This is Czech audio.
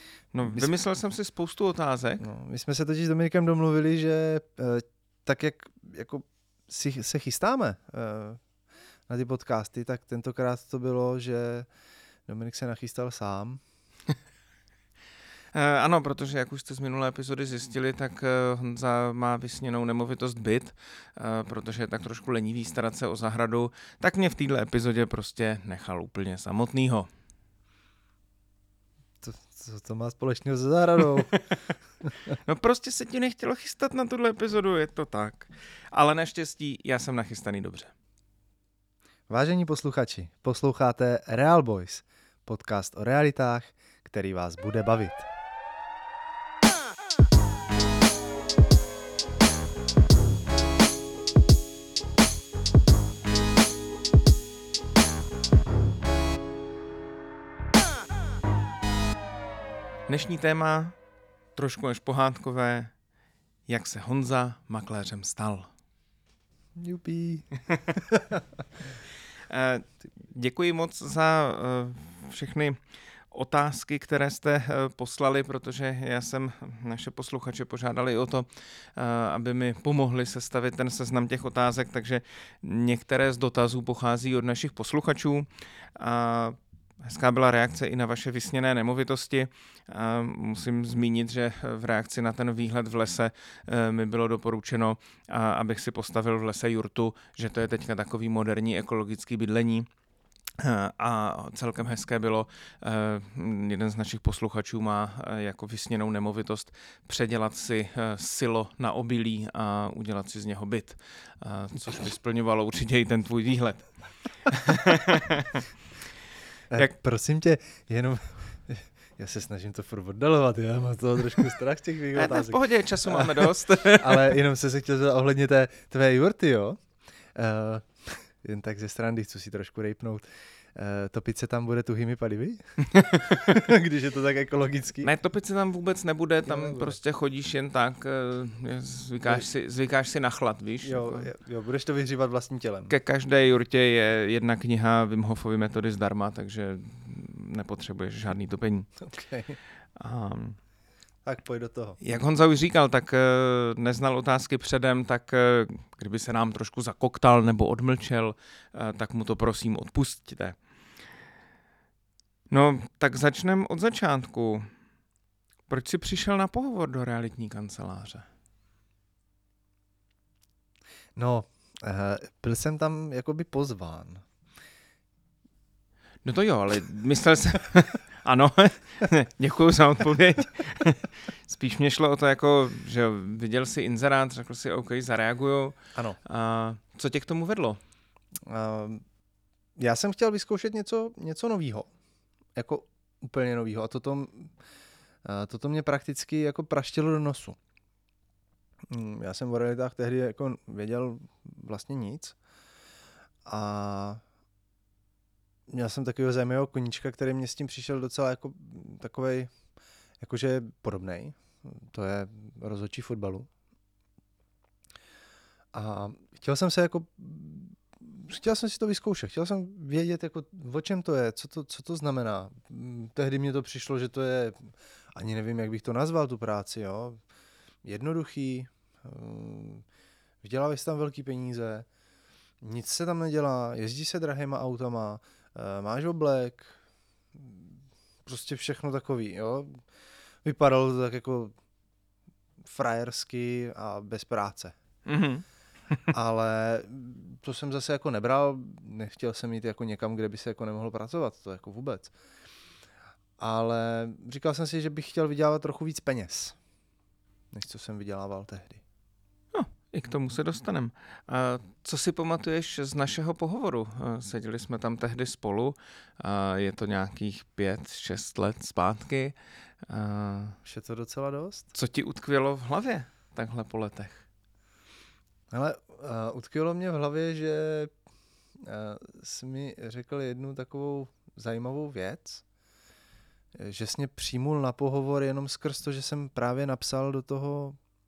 No, My vymyslel jsem si spoustu otázek. No, my jsme se totiž s Dominikem domluvili, že eh, tak jak jako si, se chystáme eh, na ty podcasty, tak tentokrát to bylo, že Dominik se nachystal sám. Eh, ano, protože jak už jste z minulé epizody zjistili, tak eh, Honza má vysněnou nemovitost byt, eh, protože je tak trošku lenivý starat se o zahradu, tak mě v této epizodě prostě nechal úplně samotnýho. To, co to má společného se zahradou? No prostě se ti nechtělo chystat na tuhle epizodu, je to tak. Ale naštěstí já jsem nachystaný dobře. Vážení posluchači, posloucháte Real Boys, podcast o realitách, který vás bude bavit. Dnešní téma, trošku až pohádkové, jak se Honza makléřem stal. Jupí. Eh, Děkuji moc za eh, všechny otázky, které jste eh, poslali, protože já jsem naše posluchače požádali o to, aby mi pomohli sestavit ten seznam těch otázek, takže některé z dotazů pochází od našich posluchačů. A Hezká byla reakce i na vaše vysněné nemovitosti. A musím zmínit, že v reakci na ten výhled v lese mi bylo doporučeno, abych si postavil v lese jurtu, že to je teďka takový moderní ekologický bydlení. A celkem hezké bylo, jeden z našich posluchačů má jako vysněnou nemovitost předělat si silo na obilí a udělat si z něho byt, což by splňovalo určitě i ten tvůj výhled. Jak- Prosím tě, jenom... Já se snažím to furt oddalovat, já mám toho trošku strach těch svých Ne, ne, v pohodě, času máme dost. Ale jenom se se chtěl zeptat ohledně té tvé jurty, jo? Uh, jen tak ze strany, chci si trošku rejpnout. Uh, topit se tam bude tuhými palivy? Když je to tak ekologický? Ne, topit se tam vůbec nebude, tam nebude. prostě chodíš jen tak, eh, zvykáš si, zvykáš si na chlad, víš? Jo, Jako jo, jo, budeš to vyhřívat vlastním tělem. Ke každé jurtě je jedna kniha Wim Hofovy metody zdarma, takže nepotřebuješ žádný topení. Okay. A Tak pojď do toho. jak Honza už říkal, tak eh, neznal otázky předem, tak eh, kdyby se nám trošku zakoktal nebo odmlčel, eh, tak mu to prosím odpustíte. No, tak začneme od začátku. Proč jsi přišel na pohovor do realitní kanceláře? No, byl jsem tam jakoby pozván. No to jo, ale myslel jsem... ano, děkuji za odpověď. Spíš mě šlo o to jako, že viděl si inzerát, řekl si OK, zareaguju. Ano. A co tě k tomu vedlo? Uh, já jsem chtěl vyzkoušet něco, něco nového. Jako úplně nového. A toto, uh, toto mě prakticky jako praštilo do nosu. Mm, Já jsem o realitách tehdy jako věděl vlastně nic. A měl jsem takového zajímavého koníčka, který mě s tím přišel docela jako takovej, jakože podobnej. To je rozhodčí fotbalu. A chtěl jsem se jako chtěl jsem si to vyzkoušet, chtěl jsem vědět, jako, o čem to je, co to, co to znamená. Tehdy mně to přišlo, že to je, ani nevím, jak bych to nazval, tu práci, jo. Jednoduchý, mm, vydělávají se tam velký peníze, nic se tam nedělá, jezdí se drahýma autama, eh, máš oblek, prostě všechno takový, jo. Vypadalo to tak jako frajersky a bez práce Mhm. ale to jsem zase jako nebral, nechtěl jsem jít jako někam, kde by se jako nemohlo pracovat, to jako vůbec. Ale říkal jsem si, že bych chtěl vydělávat trochu víc peněz, než co jsem vydělával tehdy. I k tomu se dostaneme. Co si pamatuješ z našeho pohovoru? Seděli jsme tam tehdy spolu, a je to nějakých pět, šest let zpátky. A, Už je to docela dost. Co ti utkvělo v hlavě takhle po letech? Ale uh, utkvělo mě v hlavě, že uh, jsi mi řekl jednu takovou zajímavou věc, že jsi mě přijmul na pohovor jenom skrz to, že jsem právě napsal do toho